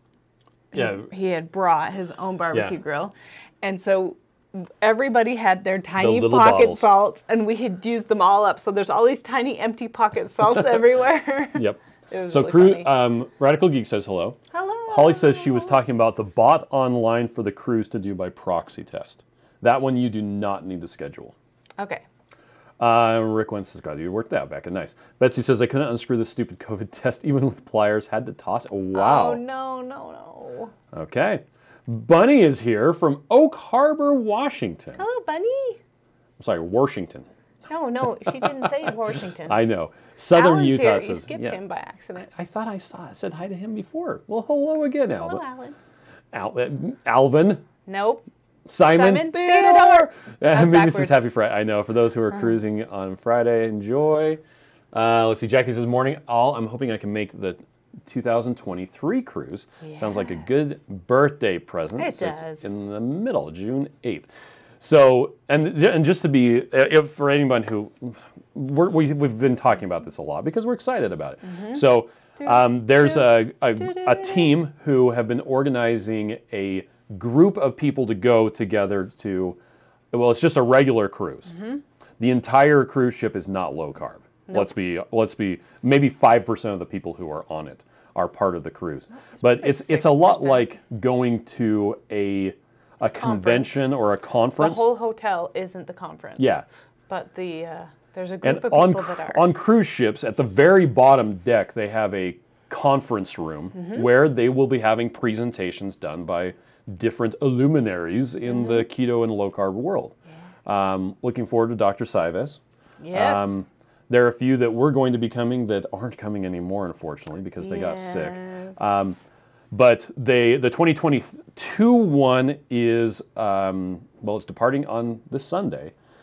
yeah, he had brought his own barbecue Yeah. grill. And so everybody had their tiny little pocket bottles. salts, and we had used them all up. So there's all these tiny empty pocket salts everywhere. yep. So, really crew, um, Radical Geek says hello. Hello. Holly says she was talking about the bot online for the cruise to do by proxy test. That one you do not need to schedule. Okay. Uh, Rick Wentz says, God, you worked out back. and Nice. Betsy says, I couldn't unscrew the stupid COVID test even with pliers. Had to toss it. Wow. Oh, no, no, no. Okay. Bunny is here from Oak Harbor, Washington. Hello, Bunny. I'm sorry, Washington. No, no, she didn't say Washington. I know. Southern Alan's Utah here. You skipped yeah. him by accident. I thought I saw said hi to him before. Well, hello again, Hello, Alvin. Alan. Al- Alvin. Nope. Simon, Simon Theodore. That's I mean, this is. Happy Friday. I know. For those who are cruising on Friday, enjoy. Uh, let's see. Jackie says, "Morning, all. I'm hoping I can make the 2023 cruise. Sounds like a good birthday present. It does. It's in the middle, June 8th. So, and and just to be, uh, if for anyone who we're, we, we've been talking about this a lot because we're excited about it. Mm-hmm. So, um, there's a, a, a team who have been organizing a group of people to go together to, well, it's just a regular cruise. Mm-hmm. The entire cruise ship is not low carb. Let's be, let's be, maybe five percent of the people who are on it are part of the cruise. But it's it's a lot like going to a a convention or a conference. The whole hotel isn't the conference. Yeah. But the uh, there's a group And of on people that are. on cruise ships, at the very bottom deck, they have a conference room Mm-hmm. where they will be having presentations done by different luminaries in the Mm-hmm. keto and low carb world. Um, looking forward to Dr. Cywes. yes. Um, there are a few that were going to be coming that aren't coming anymore, unfortunately, because they got sick. Um, but they the 2022 one is um, well, it's departing on this Sunday.